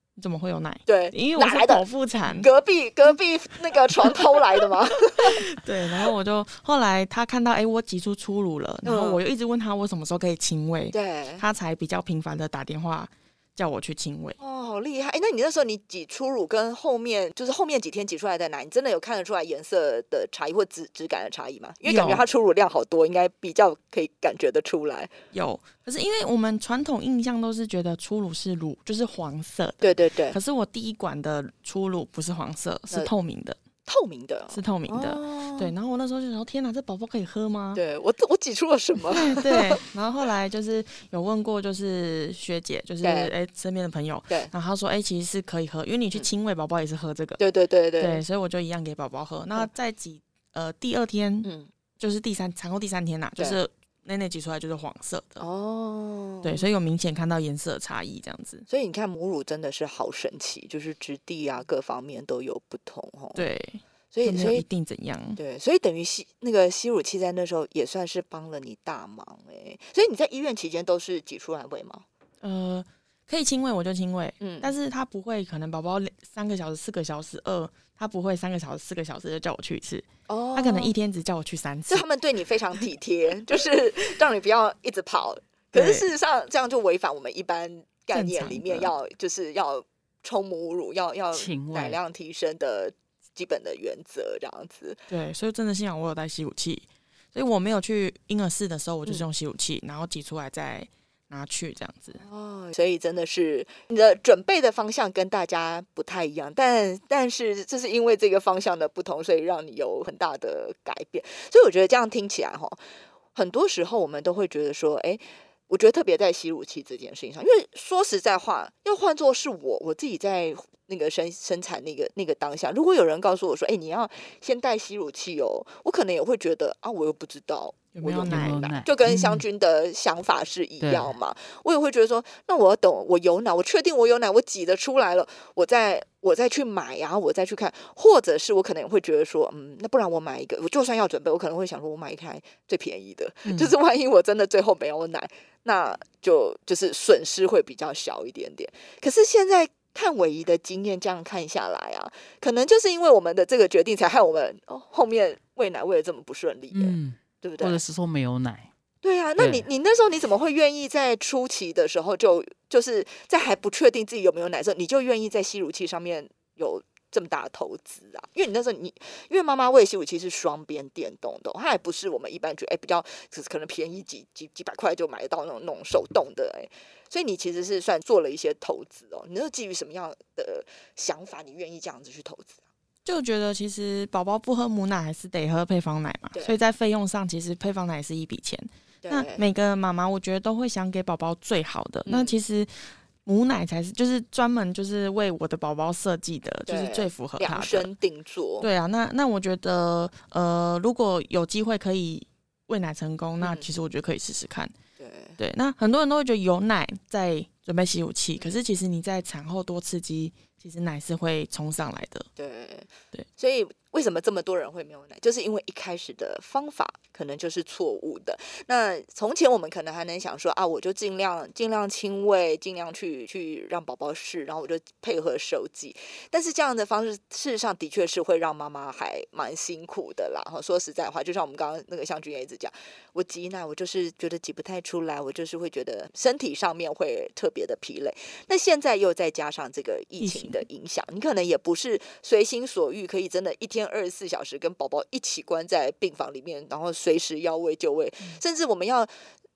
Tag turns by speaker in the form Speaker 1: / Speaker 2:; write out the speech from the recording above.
Speaker 1: 你怎么会有奶？
Speaker 2: 对，
Speaker 1: 因为我
Speaker 2: 哪
Speaker 1: 是
Speaker 2: 来的
Speaker 1: 剖？腹产，
Speaker 2: 隔壁隔壁那个床偷来的吗？
Speaker 1: 对，然后我就后来他看到，哎、我挤出初乳了，然后
Speaker 2: 嗯
Speaker 1: 我又一直问他我什么时候可以亲喂，
Speaker 2: 对。
Speaker 1: 他才比较频繁的打电话叫我去亲喂。
Speaker 2: 哦，好厉害！哎，那你那时候你挤初乳跟后面就是后面几天挤出来的奶，你真的有看得出来颜色的差异或质质感的差异吗？因为感觉
Speaker 1: 有
Speaker 2: 它初乳量好多，应该比较可以感觉得出来。
Speaker 1: 有，可是因为我们传统印象都是觉得初乳是乳，就是黄色的。
Speaker 2: 对对对
Speaker 1: 可，是我第一管的初乳不是黄色，是
Speaker 2: 那
Speaker 1: 透明的，
Speaker 2: 透明的哦，
Speaker 1: 是透明的。
Speaker 2: 哦
Speaker 1: 对，然后我那时候就想说，天哪，这宝宝可以喝吗？
Speaker 2: 对我我挤出了什么？
Speaker 1: 对，然后后来就是有问过，就是学姐，就是
Speaker 2: 对
Speaker 1: 哎、身边的朋友，
Speaker 2: 对嗯
Speaker 1: 然后她说，哎、其实是可以喝，因为你去亲喂宝宝也是喝这个，
Speaker 2: 对对对对，
Speaker 1: 所以我就一样给宝宝喝。那
Speaker 2: 嗯
Speaker 1: 在几呃第二天，
Speaker 2: 嗯，
Speaker 1: 就是第三产后第三天啦、就
Speaker 2: 对
Speaker 1: 是奶奶挤出来就是黄色的，
Speaker 2: 哦，
Speaker 1: 对，。所以有明显看到颜色的差异这样子。
Speaker 2: 所以你看，母乳真的是好神奇，就是质地啊，各方面都有不同哦。，
Speaker 1: 对，
Speaker 2: 所以
Speaker 1: 就没
Speaker 2: 所
Speaker 1: 有一
Speaker 2: 以
Speaker 1: 定怎样。
Speaker 2: 对，所以等于吸那个吸乳器在那时候也算是帮了你大忙哎、所以你在医院期间都是挤出来喂吗？
Speaker 1: 呃，可以亲喂我就亲喂，
Speaker 2: 嗯
Speaker 1: 但是他不会，可能宝宝两三个小时、四个小时饿，他不会三个小时、四个小时就叫我去一次，
Speaker 2: 哦
Speaker 1: 他可能一，天只叫我去三次
Speaker 2: 就。他们对你非常 体贴，就是让你不要一直跑。可是
Speaker 1: 对
Speaker 2: 事实上，这样就违反我们一般概
Speaker 1: 正
Speaker 2: 念
Speaker 1: 常
Speaker 2: 里面
Speaker 1: 的
Speaker 2: 要就是要冲母乳，要要
Speaker 3: 亲
Speaker 2: 奶
Speaker 3: 喂
Speaker 2: 量提升的基本的原则这样子。
Speaker 1: 对，所以真的信仰我有带吸乳器，所以我没有去婴儿室的时候，我就是用吸乳器，
Speaker 2: 嗯
Speaker 1: 然后挤出来再拿去这样子。
Speaker 2: 哦，所以真的是你的准备的方向跟大家不太一样，但但是就是因为这个方向的不同，所以让你有很大的改变。所以我觉得这样听起来哈，很多时候我们都会觉得说，哎。我觉得特别在吸乳器这件事情上，因为说实在话，要换做是我我自己在那个生生产那个那个当下，如果有人告诉我说：“哎、你要先带吸乳器哦”，我可能也会觉得啊，我又不知道
Speaker 1: 有
Speaker 2: 我
Speaker 1: 没有
Speaker 2: 没
Speaker 1: 奶
Speaker 2: 有
Speaker 3: 奶
Speaker 2: 就跟
Speaker 3: 嗯
Speaker 2: 湘君的想法是一
Speaker 3: 对
Speaker 2: 样嘛。我也会觉得说，那我要等我有奶，我确定我有奶，我挤得出来了，我再我再去买呀、我再去看，或者是我可能也会觉得说，嗯，那不然我买一个，我就算要准备，我可能会想说，我买一台最便宜的，
Speaker 1: 嗯
Speaker 2: 就是万一我真的最后没有奶，那就就是损失会比较小一点点。可是现在。看伟仪的经验，这样看下来啊，可能就是因为我们的这个决定，才害我们、哦、后面喂奶喂的这么不顺利耶、
Speaker 3: 嗯，
Speaker 2: 对不对？
Speaker 3: 或者是说没有奶，
Speaker 2: 对啊，那
Speaker 3: 对
Speaker 2: 你你那时候你怎么会愿意在初期的时候就就是在还不确定自己有没有奶的时候，你就愿意在吸乳器上面有这么大的投资啊？因为你那时候你，因为妈妈喂吸乳器是双边电动的哦，它还不是我们一般觉得哎、比较只是可能便宜几几几百块就买得到那种那种手动的哎、所以你其实是算做了一些投资哦。你是基于什么样的想法，你愿意这样子去投资啊？
Speaker 1: 就觉得其实宝宝不喝母奶还是得喝配方奶嘛
Speaker 2: 对，
Speaker 1: 所以在费用上其实配方奶是一笔钱。那
Speaker 2: 对
Speaker 1: 每个妈妈我觉得都会想给宝宝最好的，那
Speaker 2: 嗯
Speaker 1: 其实母奶才是就是专门就是为我的宝宝设计的，就是
Speaker 2: 对
Speaker 1: 最符合他
Speaker 2: 量
Speaker 1: 的。
Speaker 2: 身定做，
Speaker 1: 对啊，那那我觉得呃，如果有机会可以喂奶成功，那
Speaker 2: 嗯
Speaker 1: 其实我觉得可以试试看。
Speaker 2: 对
Speaker 1: 对，那很多人都会觉得有奶在准备吸乳器，可是其实你在产后多刺激，其实奶是会冲上来的。
Speaker 2: 对
Speaker 1: 对，
Speaker 2: 所以为什么这么多人会没有奶，就是因为一开始的方法可能就是错误的。那从前我们可能还能想说啊，我就尽量尽量亲喂，尽量去去让宝宝试，然后我就配合手机。但是这样的方式，事实上的确是会让妈妈还蛮辛苦的啦。哈，说实在话，就像我们刚刚那个向君也一直讲，我挤奶，我就是觉得挤不太出来，我就是会觉得身体上面会特别的疲累。那现在又再加上这个疫
Speaker 1: 疫
Speaker 2: 情
Speaker 1: 情
Speaker 2: 的影响，你可能也不是随心所欲，可以真的一天二十四小时跟宝宝一起关在病房里面，然后随时要喂就喂，甚至我们要